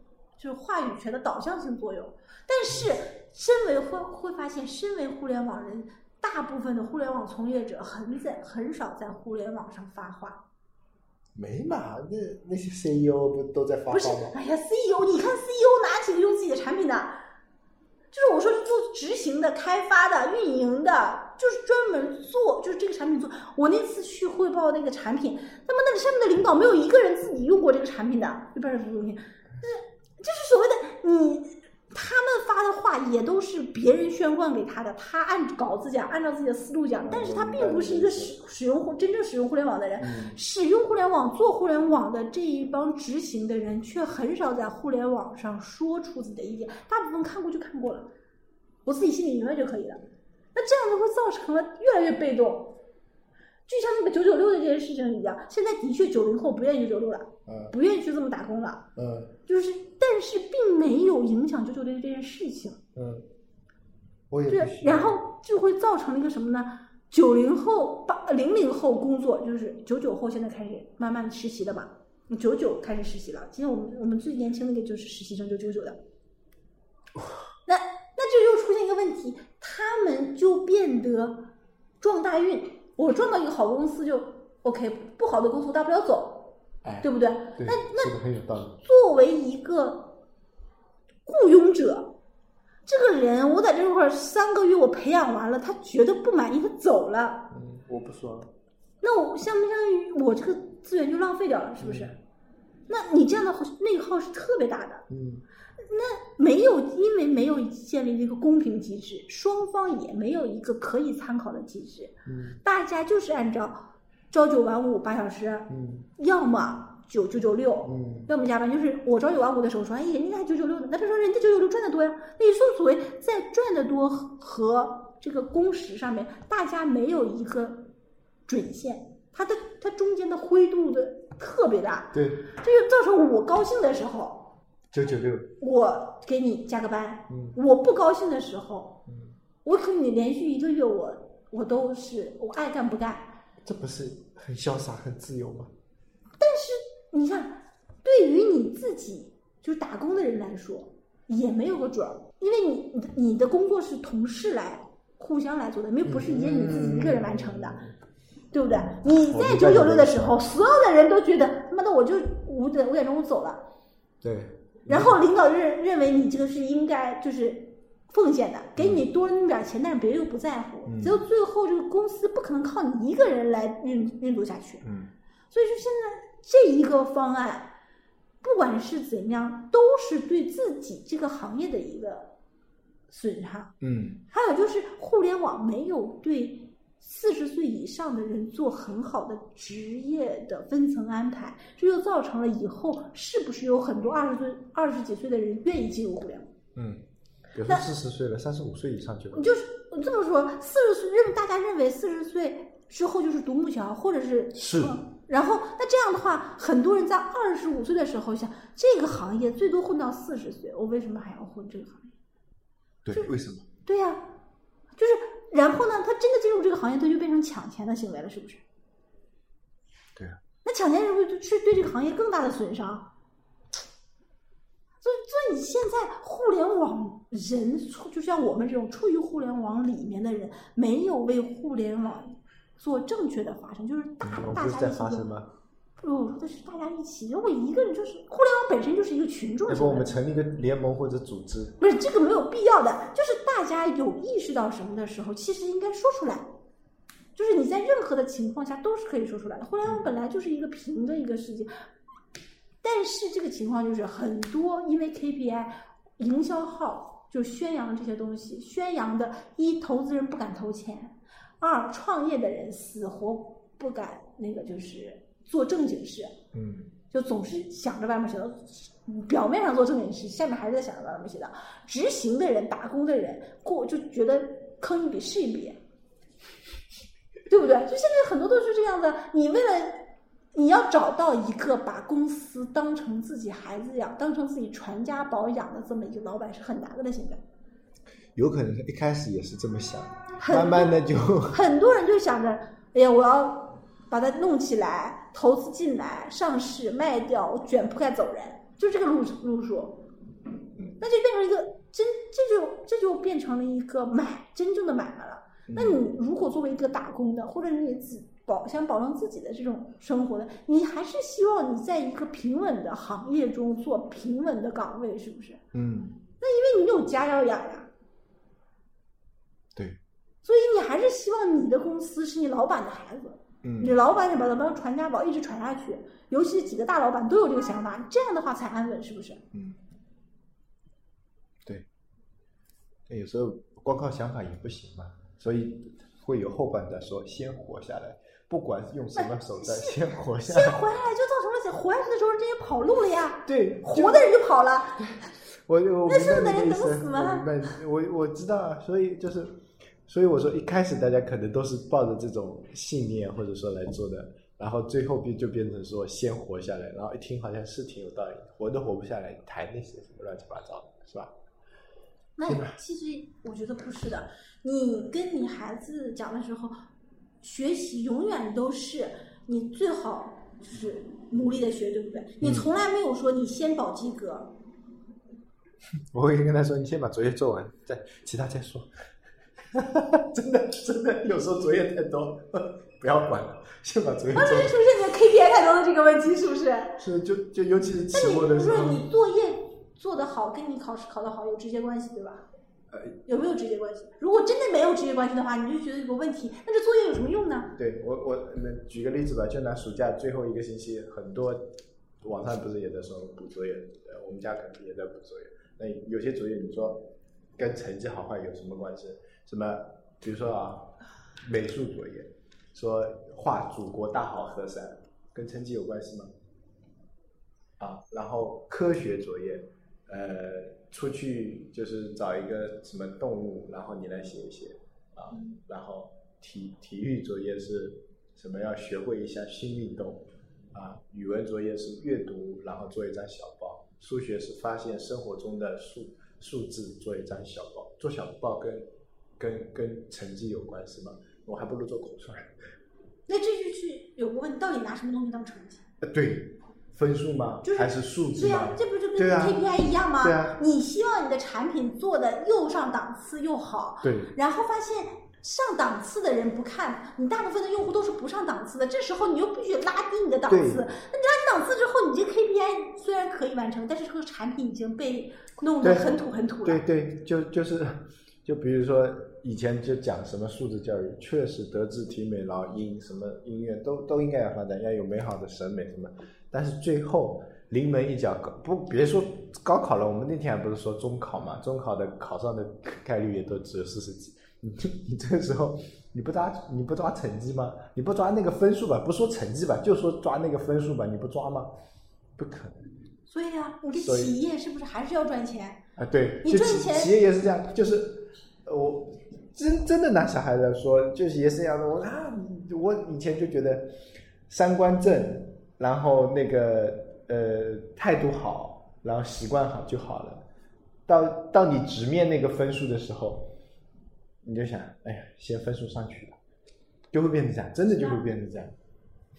就是话语权的导向性作用。但是，身为会会发现，身为互联网人，大部分的互联网从业者很在很少在互联网上发话。没嘛，那那些 CEO 不都在发不是话吗？，哎呀，CEO，你看 E CEO 哪几个用自己的产品的？就是我说做执行的、开发的、运营的，就是专门做，就是这个产品做。我那次去汇报那个产品，那么那个上面的领导没有一个人自己用过这个产品的，一般人不用用。这这是所谓的你，他们发的话也都是别人宣贯给他的，他按稿子讲，按照自己的思路讲，但是他并不是一个使使用互真正使用互联网的人，嗯使用互联网、做互联网的这一帮执行的人，却很少在互联网上说出自己的意见，大部分看过就看过了，我自己心里明白就可以了。那这样就会造成了越来越被动，就像那个九九六的这件事情一样，现在的确九零后不愿意九九六了，嗯不愿意去这么打工了，嗯就是但是并没有影响九九六这件事情。嗯，我也必对，须。然后就会造成了一个什么呢？九零后、八零零后工作，就是九九后现在开始慢慢实习的嘛，九九开始实习了。今天我们我们最年轻的一个就是实习生，就九九的。那那这就出现一个问题，他们就变得撞大运。我撞到一个好公司就 OK，不好的公司我大不了走，哎，对不对？对，那说的很有道理。作为一个雇佣者，这个人我在这块儿三个月我培养完了，他觉得不满意，他走了，嗯，我不说了。那我相不相于我这个资源就浪费掉了，是不是？嗯那你这样的内耗是特别大的，嗯没有因为没有建立一个公平机制，双方也没有一个可以参考的机制，嗯大家就是按照朝九晚五八小时，嗯要么九九九六，嗯要么加班，就是我朝九晚五的时候说，哎，人家九九六的，那别说人家九九六赚的多呀。那你说所谓在赚的多和这个工时上面，大家没有一个准线，它的它中间的灰度的特别大，对，这就造成我高兴的时候，九九六。我给你加个班；嗯我不高兴的时候，嗯，我可能连续一个月我我都是我爱干不干，这不是很潇洒、很自由吗？你看，对于你自己就是打工的人来说，也没有个准儿，因为你你的你的工作是同事来互相来做的，没有不是以你自己一个人完成的，对不对？你在明白九九六这个的时候，所有的人都觉得他妈的我就五点五点钟我走了，对。然后领导认认为你这个是应该就是奉献的，给你多那么点儿钱，但是别人又不在乎，嗯结果最后这个公司不可能靠你一个人来运运作下去。嗯所以说现在这一个方案，不管是怎样，都是对自己这个行业的一个损害。嗯还有就是互联网没有对四十岁以上的人做很好的职业的分层安排，这就造成了以后是不是有很多二十岁、二十几岁的人愿意进入互联网？嗯，比如说那四十岁了，三十五岁以上就你就是我这么说，四十岁认为大家认为四十岁之后就是独木桥，或者是是嗯然后那这样的话，很多人在二十五岁的时候想，这个行业最多混到四十岁，我为什么还要混这个行业？对，为什么？对呀、就是然后呢，他真的进入这个行业，他就变成抢钱的行为了，是不是？对啊，那抢钱是不是是对这个行业更大的损伤？所以，所以你现在互联网人处，就像我们这种处于互联网里面的人，没有为互联网做正确的发声，就是大嗯我大不是家在一起发生用。吗？不，我说的是大家一起，我一个人就是互联网本身就是一个群众要性哎不我的们，成立一个联盟或者组织？不是这个没有必要的，就是大家有意识到什么的时候，其实应该说出来。就是你在任何的情况下都是可以说出来的。互联网本来就是一个平的一个世界，但是这个情况就是很多因为 KPI 营销号就宣扬这些东西，宣扬的一投资人不敢投钱，二创业的人死活不敢那个就是做正经事，嗯就总是想着外面写的，表面上做正经事，下面还是在想着外面写的。执行的人、打工的人过就觉得坑一笔是一笔，对不对？就现在很多都是这样的。你为了你要找到一个把公司当成自己孩子养、当成自己传家宝养的这么一个老板是很难的现在。有可能 一开始也是这么想的，很慢慢的就很多人就想着，哎呀，我要把它弄起来，投资进来，上市卖掉，卷铺盖走人，就这个路路数，那就变成一个真，这就这就变成了一个买真正的买卖了。 嗯那你如果作为一个打工的，或者你自保想保障自己的这种生活的，你还是希望你在一个平稳的行业中做平稳的岗位，是不是？嗯，那因为你有家要养呀。对，所以你还是希望你的公司是你老板的孩子，嗯你老板得把它当传家宝一直传下去。尤其是几个大老板都有这个想法，这样的话才安稳，是不是？嗯，对，有时候光靠想法也不行嘛，所以会有后半段说先活下来，不管用什么手段，先活下先来。活下来就造成了想活下去的时候，这些跑路了 呀，对，就活的人就跑了。我我那明是不是白等你的于意等思，我死明吗白你，我我知道啊，所以就是，所以我说一开始大家可能都是抱着这种信念或者说来做的，然后最后变就变成说先活下来，然后一听好像是挺有道理，活都活不下来，你谈那些什么乱七八糟的，是吧？ 那其实我觉得不是的，你跟你孩子讲的时候，学习永远都是你最好就是努力的学，对不对？你从来没有说你先保及格，我会跟他说，你先把作业做完，再其他再说。 真的真的，有时候作业太多， 不要管了，先把作业当做时完是。不是你的 KPI 太多的这个问题，是不是？是就就尤其是期那你末不的啊时是候，你作业做得好，跟你考试考得好有直接关系，对吧？呃有没有直接关系？如果真的没有直接关系的话，你就觉得有个问题，那这作业有什么用呢？对我我嗯举个例子吧，就拿暑假最后一个星期，很多网上不是也在说补作业，呃我们家肯定也在补作业。那有些作业你说跟成绩好坏有什么关系？什么比如说啊，美术作业，说画祖国大好河山，跟成绩有关系吗？啊，然后科学作业，呃，出去就是找一个什么动物，然后你来写一写啊，然后体体育作业是什么？要学会一项新运动啊。语文作业是阅读，然后做一张小报。数学是发现生活中的数数字，做一张小报。做小报跟跟跟成绩有关系吗？我还不如做口算。 那这就是有个问题，到底拿什么东西当成绩？呃对，分数吗？就是还是数字对呀、吗？这不就跟对啊 KPI 一样吗？对啊你希望你的产品做的又上档次又好，对然后发现上档次的人不看，你大部分的用户都是不上档次的，这时候你又必须拉低你的档对次。那你拉低档次之后，你这 KPI 虽然可以完成，但是这个产品已经被弄得对很土很土了。对对，就就是，就比如说以前就讲什么素质教育，确实德智体美劳音什么音乐都都应该要发展，要有美好的审美什么。但是最后临门一脚，高不别说高考了，我们那天还不是说中考嘛，中考的考上的概率也都只有四十几。你这你这时候你不抓你不抓成绩吗？你不抓那个分数吧？不说成绩吧，就说抓那个分数吧，你不抓吗？不可能所以啊，你的所以企业是不是还是要赚钱？啊！对，你就赚企钱企业也是这样，就是呃我真真的拿小孩来说，就是也是这样的。我啊，我以前就觉得三观正，然后那个呃态度好，然后习惯好就好了。到到你直面那个分数的时候，你就想，哎呀，先分数上去了，就会变成这样，真的就会变成这样。